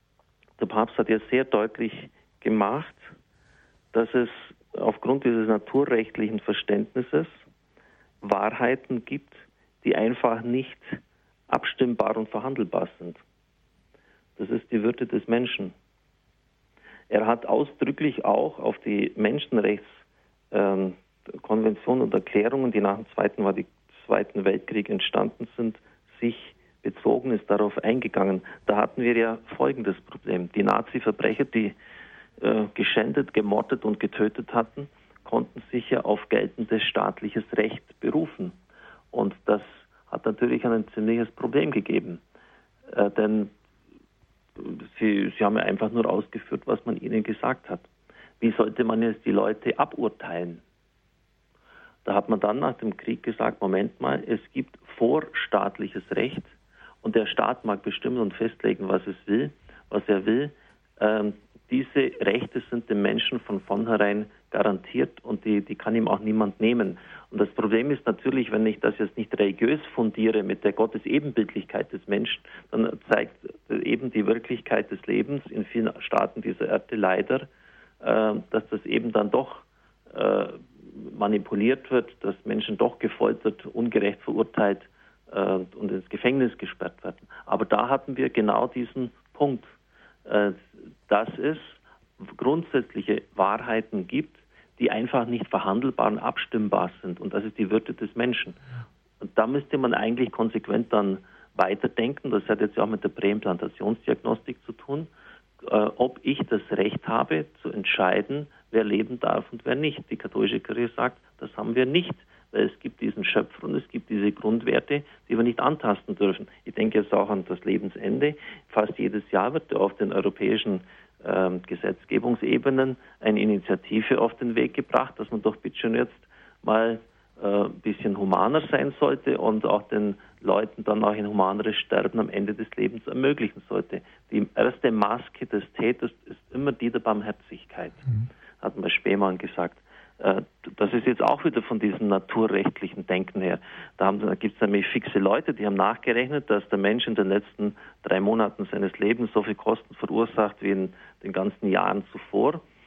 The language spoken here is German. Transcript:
Der Papst hat ja sehr deutlich gemacht, dass es aufgrund dieses naturrechtlichen Verständnisses Wahrheiten gibt, die einfach nicht abstimmbar und verhandelbar sind. Das ist die Würde des Menschen. Er hat ausdrücklich auch auf die Menschenrechtskonvention ähm, und Erklärungen, die nach dem Zweiten, war die Zweiten Weltkrieg entstanden sind, sich bezogen ist, darauf eingegangen. Da hatten wir ja folgendes Problem. Die Nazi-Verbrecher, die äh, geschändet, gemordet und getötet hatten, konnten sich ja auf geltendes staatliches Recht berufen. Und das hat natürlich ein ziemliches Problem gegeben. Äh, denn sie, sie haben ja einfach nur ausgeführt, was man ihnen gesagt hat. Wie sollte man jetzt die Leute aburteilen? Da hat man dann nach dem Krieg gesagt, Moment mal, es gibt vorstaatliches Recht und der Staat mag bestimmen und festlegen, was es will, was er will. Ähm, diese Rechte sind dem Menschen von vornherein garantiert und die, die kann ihm auch niemand nehmen. Und das Problem ist natürlich, wenn ich das jetzt nicht religiös fundiere mit der Gottesebenbildlichkeit des Menschen, dann zeigt eben die Wirklichkeit des Lebens in vielen Staaten dieser Erde leider, äh, dass das eben dann doch äh, manipuliert wird, dass Menschen doch gefoltert, ungerecht verurteilt äh, und ins Gefängnis gesperrt werden. Aber da hatten wir genau diesen Punkt, äh, dass es grundsätzliche Wahrheiten gibt, die einfach nicht verhandelbar und abstimmbar sind. Und das ist die Würde des Menschen. Und da müsste man eigentlich konsequent dann weiterdenken, das hat jetzt auch mit der Präimplantationsdiagnostik zu tun, ob ich das Recht habe zu entscheiden, wer leben darf und wer nicht. Die katholische Kirche sagt, das haben wir nicht, weil es gibt diesen Schöpfer und es gibt diese Grundwerte, die wir nicht antasten dürfen. Ich denke jetzt auch an das Lebensende. Fast jedes Jahr wird auf den europäischen ähm, Gesetzgebungsebenen eine Initiative auf den Weg gebracht, dass man doch bitte schon jetzt mal äh, bisschen humaner sein sollte und auch den Leuten dann auch ein humaneres Sterben am Ende des Lebens ermöglichen sollte. Die erste Maske des Täters ist immer die der Barmherzigkeit, mhm. hat mal Spemann gesagt. Äh, das ist jetzt auch wieder von diesem naturrechtlichen Denken her. Da, da gibt es nämlich fixe Leute, die haben nachgerechnet, dass der Mensch in den letzten drei Monaten seines Lebens so viel Kosten verursacht wie in den ganzen Jahren zuvor.